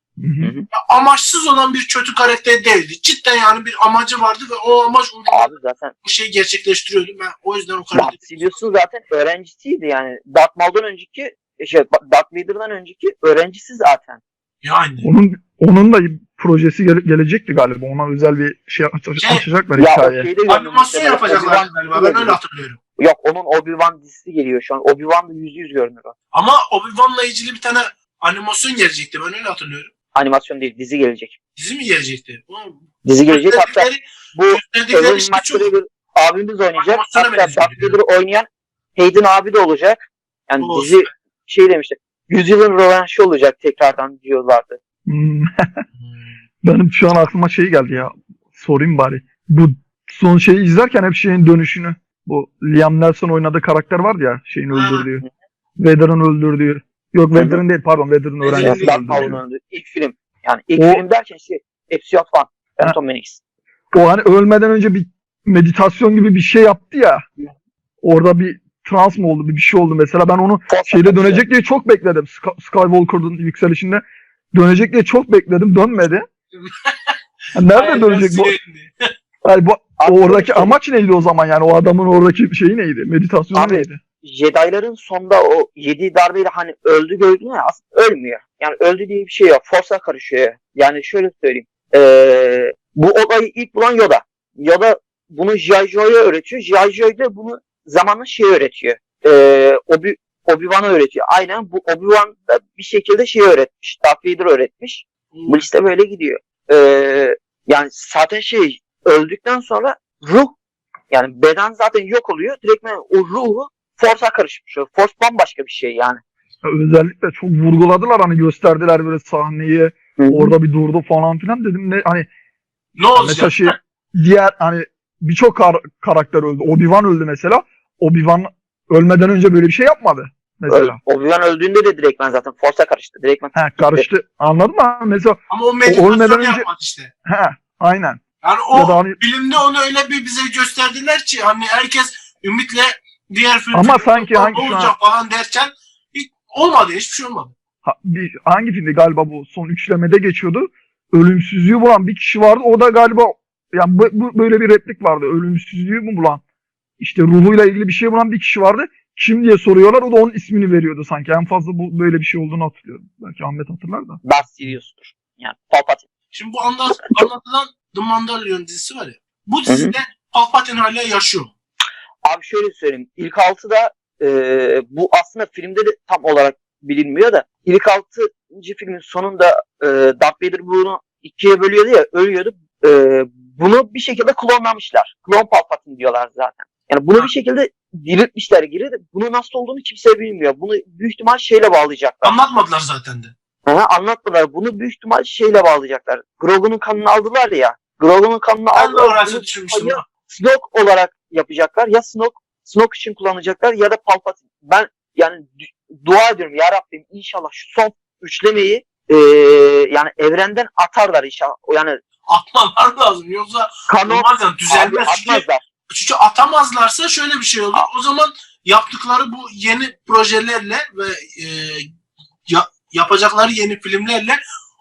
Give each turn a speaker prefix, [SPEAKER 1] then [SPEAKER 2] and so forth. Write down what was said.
[SPEAKER 1] Hı hı.
[SPEAKER 2] Ya amaçsız olan bir kötü karakter değildi. Cidden yani bir amacı vardı ve o amaç uğruna
[SPEAKER 3] Abi zaten
[SPEAKER 2] bu şeyi gerçekleştiriyordu. Ben o yüzden o karakteri
[SPEAKER 3] bahsediyorsun zaten öğrencisiydi yani. Darth Maul'dan önceki şey, Darth Vader'dan önceki öğrencisi zaten.
[SPEAKER 2] Yani.
[SPEAKER 1] Onun onun da projesi gele- gelecekti galiba. Ona özel bir şey aç-
[SPEAKER 2] Şey-
[SPEAKER 1] açacaklar
[SPEAKER 3] Ya
[SPEAKER 1] hikaye.
[SPEAKER 2] Animasyon yapacaklar galiba. Ben öyle hatırlıyorum.
[SPEAKER 3] Yok onun Obi-Wan dizisi geliyor şu an. Obi-Wan da yüzde yüz görünür o.
[SPEAKER 2] Ama Obi-Wan'la ilgili bir tane animasyon gelecekti. Ben öyle hatırlıyorum.
[SPEAKER 3] Animasyon değil dizi gelecek.
[SPEAKER 2] Dizi mi gelecekti? Ulan
[SPEAKER 3] Dizi gelecek hatta bu Evan McGregor abimiz oynayacak. Hatta Darth. Vader'ı oynayan Hayden abi de olacak. Yani
[SPEAKER 2] O
[SPEAKER 3] dizi şey demişti. Yüzyılın rövanşı olacak tekrardan diyorlardı.
[SPEAKER 1] Hmm. Benim şu an aklıma şey geldi ya. Sorayım bari. Bu son şeyi izlerken hep şeyin dönüşünü. Bu Liam Neeson oynadığı karakter vardı ya şeyin öldürdüğü. Vader'ın öldürdüğü. Yok. Vader'ın değil pardon Vader'ın
[SPEAKER 2] Vader'ın
[SPEAKER 1] öğrencisinin
[SPEAKER 3] Darth
[SPEAKER 2] öldürdüğü.
[SPEAKER 3] Maul'un
[SPEAKER 1] öldürdüğü.
[SPEAKER 3] öldüğü ilk film. Yani ilk
[SPEAKER 1] O-
[SPEAKER 3] film derken şey Episode 1. Phantom Menace.
[SPEAKER 1] O hani ölmeden önce bir meditasyon gibi bir şey yaptı ya. Orada bir trans mı oldu bir bir şey oldu mesela ben onu şeyde dönecek diye çok bekledim. Sky- Skywalker'ın yükselişinde dönecek diye çok bekledim. Dönmedi. Nerede dönecek bu? Ay, bu
[SPEAKER 3] Abi
[SPEAKER 1] oradaki
[SPEAKER 3] şöyle
[SPEAKER 1] amaç neydi o zaman yani o adamın oradaki şeyi neydi? Meditasyonu
[SPEAKER 3] Abi,
[SPEAKER 1] neydi?
[SPEAKER 3] Jedi'ların sonda o yediği darbeyle hani öldü gördün ya aslında ölmüyor. Yani öldü diye bir şey yok. Force'a karışıyor. Yani şöyle söyleyeyim. Ee, bu olayı ilk bulan Yoda. Yoda bunu G.I. Joe'ya öğretiyor. G.I. Joe da bunu zamanla şey öğretiyor. Ee, Obi, Obi-Wan'a öğretiyor. Aynen bu Obi-Wan da bir şekilde şey öğretmiş. Darth Vader öğretmiş. Bu liste böyle gidiyor. Ee, yani zaten şey öldükten sonra ruh yani beden zaten yok oluyor. Direkt o ruhu Force'a karışmış. oluyor. Force bambaşka bir şey yani.
[SPEAKER 1] Ya Özellikle çok vurguladılar hani gösterdiler böyle sahneyi orada bir durdu falan filan dedim ne hani
[SPEAKER 2] Ne olacak?
[SPEAKER 1] mesela şey diğer hani birçok kar- karakter öldü. Obi-Wan öldü mesela. Obi-Wan ölmeden önce böyle bir şey yapmadı mesela.
[SPEAKER 3] Obi-Wan öldüğünde de direkt ben zaten Force'a karıştı. Direkt ben
[SPEAKER 1] He karıştı. Anladın mı? Mesela
[SPEAKER 2] Ama o meditasyonu
[SPEAKER 1] ölmeden önce-
[SPEAKER 2] yapmadı işte.
[SPEAKER 1] he aynen.
[SPEAKER 2] Yani
[SPEAKER 1] Ya
[SPEAKER 2] o
[SPEAKER 1] da hani
[SPEAKER 2] filmde onu öyle bir bize gösterdiler ki hani herkes ümitle diğer film
[SPEAKER 1] Ama
[SPEAKER 2] film-
[SPEAKER 1] sanki hangi
[SPEAKER 2] olacak falan derken hiç olmadı hiçbir şey olmadı.
[SPEAKER 1] ha- bir, hangi filmde galiba bu son üçlemede geçiyordu. Ölümsüzlüğü bulan bir kişi vardı. O da galiba yani bu, bu- böyle bir replik vardı. Ölümsüzlüğü mü bulan? İşte ruhuyla ilgili bir şey bulan bir kişi vardı. Kim diye soruyorlar. O da onun ismini veriyordu sanki. En fazla bu böyle bir şey olduğunu hatırlıyorum. Belki Ahmet hatırlar da.
[SPEAKER 3] Darth Sidious'tur. Yani Palpatine.
[SPEAKER 2] Şimdi bu anlat, anlatılan The Mandalorian dizisi var ya. Bu dizide Palpatine hala yaşıyor.
[SPEAKER 3] Abi şöyle söyleyeyim. İlk altıda e, bu aslında filmde de tam olarak bilinmiyor da ilk altıncı filmin sonunda e, Darth Vader bunu ikiye bölüyordu ya ölüyordu. E, bunu bir şekilde klonlamışlar. Klon Palpatine diyorlar zaten. Yani bunu bir şekilde diriltmişler geri de bunu nasıl olduğunu kimse bilmiyor. Bunu büyük ihtimal şeyle bağlayacaklar.
[SPEAKER 2] Anlatmadılar zaten de.
[SPEAKER 3] Ha, anlatmadılar. Bunu büyük ihtimal şeyle bağlayacaklar. Grogu'nun kanını aldılar ya. Grogu'nun kanını
[SPEAKER 2] Ben de
[SPEAKER 3] aldılar.
[SPEAKER 2] orası
[SPEAKER 3] Bunu
[SPEAKER 2] düşünmüştüm.
[SPEAKER 3] ya. Snoke olarak yapacaklar. Ya Snoke, Snoke için kullanacaklar ya da Palpatine. Ben yani du- dua ediyorum ya Rabbim inşallah şu son üçlemeyi eee, yani evrenden atarlar inşallah. Yani
[SPEAKER 2] Atmalar lazım. Yoksa
[SPEAKER 3] kanon
[SPEAKER 2] olmaz yani
[SPEAKER 3] abi
[SPEAKER 2] düzelmez. Çünkü
[SPEAKER 3] atmazlar.
[SPEAKER 2] Çünkü atamazlarsa şöyle bir şey olur. O zaman yaptıkları bu yeni projelerle ve e, ya- yapacakları yeni filmlerle